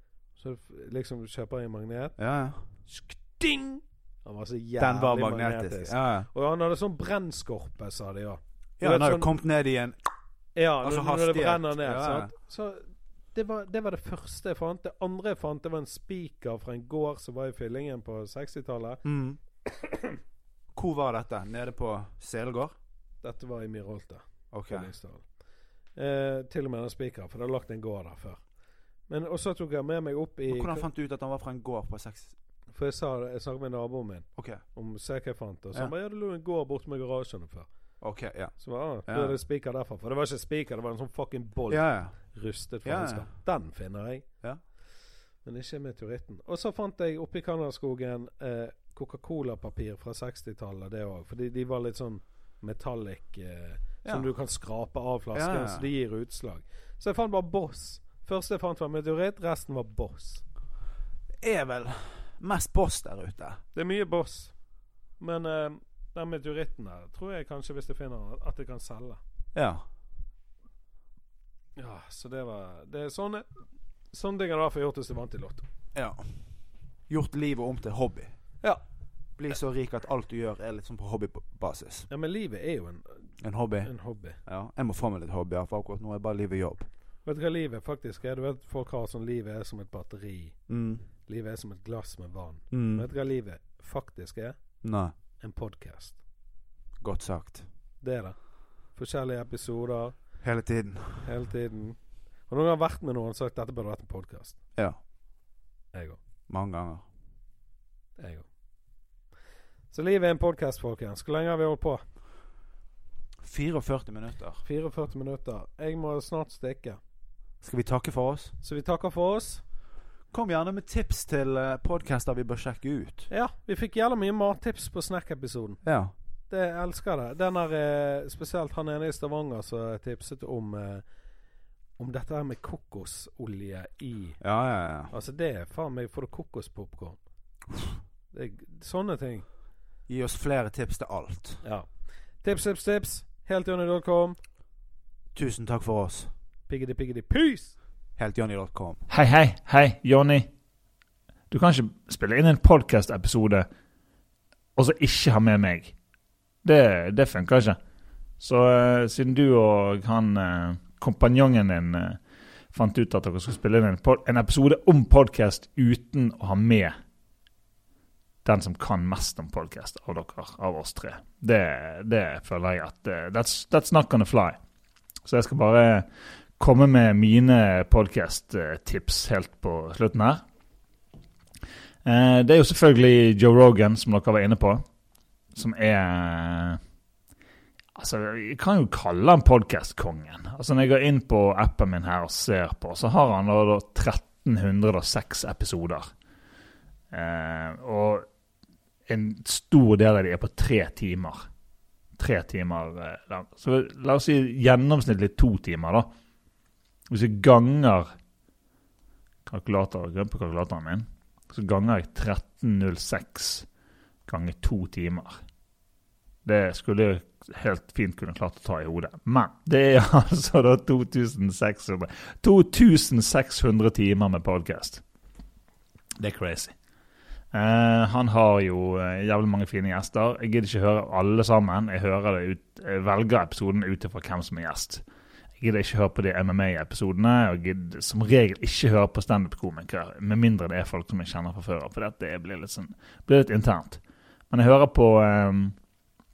Så du f- liksom du kjøper en magnet ja, ja. Skting! Han var så jævlig Den var magnetisk. magnetisk. Ja, ja. Og han hadde sånn brennskorpe, sa de òg. ja vet den har jo sånn- kommet ned i en Ja, Altså når, når det hastighet. brenner ned. Ja, ja. Sant? Så det var, det var det første jeg fant. Det andre jeg fant, det var en spiker fra en gård som var i fyllingen på 60-tallet. mm. Hvor var dette? Nede på Selegård? Dette var i Myrholte. Ok. Fyllingsdalen. Eh, til og med den spikeren, for det har lagt en gård der før. Men Og så tok jeg med meg opp i Hvordan fant du ut at han var fra en gård på seks For jeg sa det- jeg snakket med naboen min Ok, om se hva jeg fant. Og så Ja. han bare ja, det lå en gård borte med garasjen før. ok, ja. Så jeg bare, ah, Ja. da er det spiker derfra. For det var ikke spiker, det var en sånn fucking boll. Ja, ja. Rustet Ja, ja. faenskap. Den finner jeg. Ja. Men ikke meteoritten. Og så fant jeg oppe i Canadaskogen eh, Coca-Cola-papir fra 60-tallet, det òg. Fordi de var litt sånn metallic eh, Ja. Som du kan skrape av flasken, Ja, ja. så det gir utslag. Så jeg fant bare Boss. Første jeg fant var meteoritt, resten var Boss. Er vel mest boss der ute. Det er mye Boss. Men eh, den meteoritten der tror jeg kanskje, hvis jeg finner den, at jeg kan selge. Ja. Ja, så det var Det er sånne Sånne ting har jeg gjort hvis jeg vant i Lotto. ja. Gjort livet om til hobby. Ja. Bli så rik at alt du gjør er litt sånn på hobbybasis. ja, men livet er jo en, En hobby? en hobby. Ja. Jeg må få meg litt hobbyer, for akkurat nå er bare livet jobb. Vet du hva livet faktisk er? Du vet Folk har sånn Livet er som et batteri. Mm. Livet er som et glass med vann. Mm. Vet du hva livet faktisk er? Nei. En podkast. Godt sagt. Det er det. Forskjellige episoder Hele tiden. hele tiden. Og noen har vært med noen og sagt 'dette burde vært en podkast'. Ja. Jeg òg. Mange ganger. Jeg òg. Så livet er en podkast, folkens. Hvor lenge har vi holdt på? 44 minutter. 44 minutter. Jeg må snart stikke. Skal vi takke for oss? Så vi takker for oss. Kom gjerne med tips til eh, podcaster vi bør sjekke ut. Ja, vi fikk jævla mye mattips på Snack-episoden. Ja. Det jeg elsker det. Den er eh, spesielt han ene i Stavanger som tipset om eh, Om dette her med kokosolje i Ja, ja, ja. Altså, det er faen meg Får du kokospopkorn? Det er g- Sånne ting. Gi oss flere tips til alt. Ja. Tips, tips, tips. Heltjonny.com. Tusen takk for oss. Piggedy, piggedy, pys! Heltjohnny.com. Hei, hei, hei, Jonny. Du kan ikke spille inn en podcast-episode og så ikke ha med meg. Det, det funker ikke. Så eh, siden du og han eh, kompanjongen din eh, fant ut at dere skulle spille inn en, pod en episode om podcast uten å ha med den som kan mest om podcast av dere, av oss tre. Det, det føler jeg at eh, that's, that's not gonna fly. Så jeg skal bare komme med mine podkast-tips helt på slutten her. Eh, det er jo selvfølgelig Joe Rogan, som dere var inne på, som er Altså, Vi kan jo kalle han podkastkongen. Altså, når jeg går inn på appen min her og ser på, så har han da, da 1306 episoder. Eh, og en stor del av de er på tre timer. Tre timer eh, lang. Så la oss si gjennomsnittlig to timer, da. Hvis jeg ganger kalkulator, går inn på kalkulatoren min, så ganger jeg 1306 ganger to timer. Det skulle jeg helt fint kunne klart å ta i hodet. Men det er altså da 2600 2600 timer med podcast. Det er crazy. Eh, han har jo eh, jævlig mange fine gjester. Jeg gidder ikke høre alle sammen. Jeg, hører det ut, jeg velger episoden ut ifra hvem som er gjest. Jeg gidder ikke høre på de MMA-episodene, og jeg gidder som regel ikke høre på standup-komikere, med mindre det er folk som jeg kjenner fra før av, for dette blir litt, sånn, blir litt internt. Men jeg hører på eh,